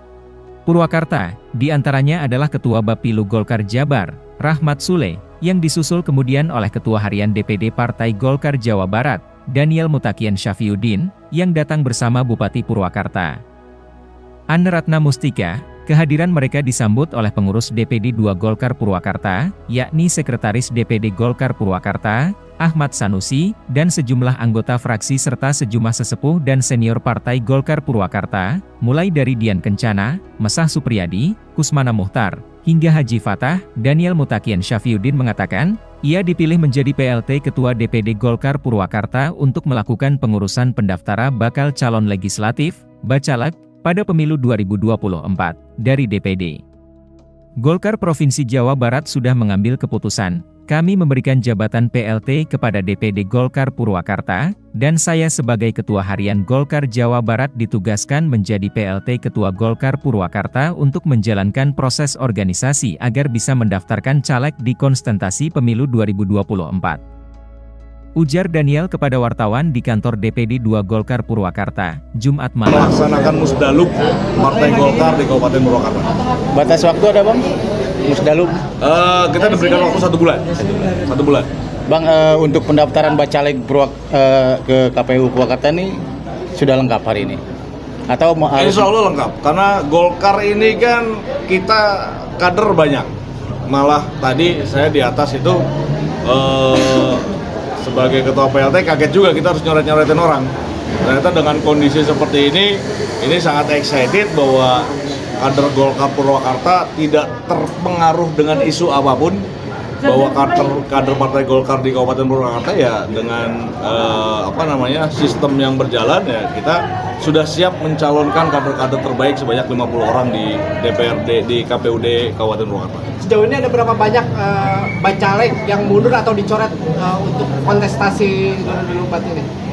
Purwakarta. Di antaranya adalah Ketua Bapilu Golkar Jabar, Rahmat Sule, yang disusul kemudian oleh Ketua Harian DPD Partai Golkar Jawa Barat, Daniel Mutakian Syafiuddin, yang datang bersama Bupati Purwakarta. Anne Ratna Mustika, Kehadiran mereka disambut oleh pengurus DPD 2 Golkar Purwakarta, yakni Sekretaris DPD Golkar Purwakarta, Ahmad Sanusi, dan sejumlah anggota fraksi serta sejumlah sesepuh dan senior Partai Golkar Purwakarta, mulai dari Dian Kencana, Mesah Supriyadi, Kusmana Muhtar, hingga Haji Fatah, Daniel Mutakian Syafiuddin mengatakan, ia dipilih menjadi PLT Ketua DPD Golkar Purwakarta untuk melakukan pengurusan pendaftara bakal calon legislatif, Bacalek, pada pemilu 2024 dari DPD. Golkar Provinsi Jawa Barat sudah mengambil keputusan, kami memberikan jabatan PLT kepada DPD Golkar Purwakarta, dan saya sebagai Ketua Harian Golkar Jawa Barat ditugaskan menjadi PLT Ketua Golkar Purwakarta untuk menjalankan proses organisasi agar bisa mendaftarkan caleg di konstentasi pemilu 2024. Ujar Daniel kepada wartawan di kantor DPD 2 Golkar Purwakarta, Jumat malam. Melaksanakan musdaluk Partai Golkar di Kabupaten Purwakarta. Batas waktu ada bang? Musdaluk? Uh, kita diberikan waktu satu bulan. Satu bulan. Bang, uh, untuk pendaftaran bacalek Purwak, uh, ke KPU Purwakarta ini sudah lengkap hari ini? Atau mau. Insya Allah lengkap, karena Golkar ini kan kita kader banyak. Malah tadi saya di atas itu uh, sebagai ketua PLT kaget juga kita harus nyoret-nyoretin orang. Ternyata dengan kondisi seperti ini ini sangat excited bahwa kader Golkar Purwakarta tidak terpengaruh dengan isu apa pun bahwa kader kader Partai Golkar di Kabupaten Purwakarta ya dengan uh, apa namanya sistem yang berjalan ya kita sudah siap mencalonkan kader-kader terbaik sebanyak 50 orang di DPRD di KPUD Kabupaten Purwakarta. Sejauh ini ada berapa banyak uh, bacalek yang mundur atau dicoret uh, untuk kontestasi 2024 ini?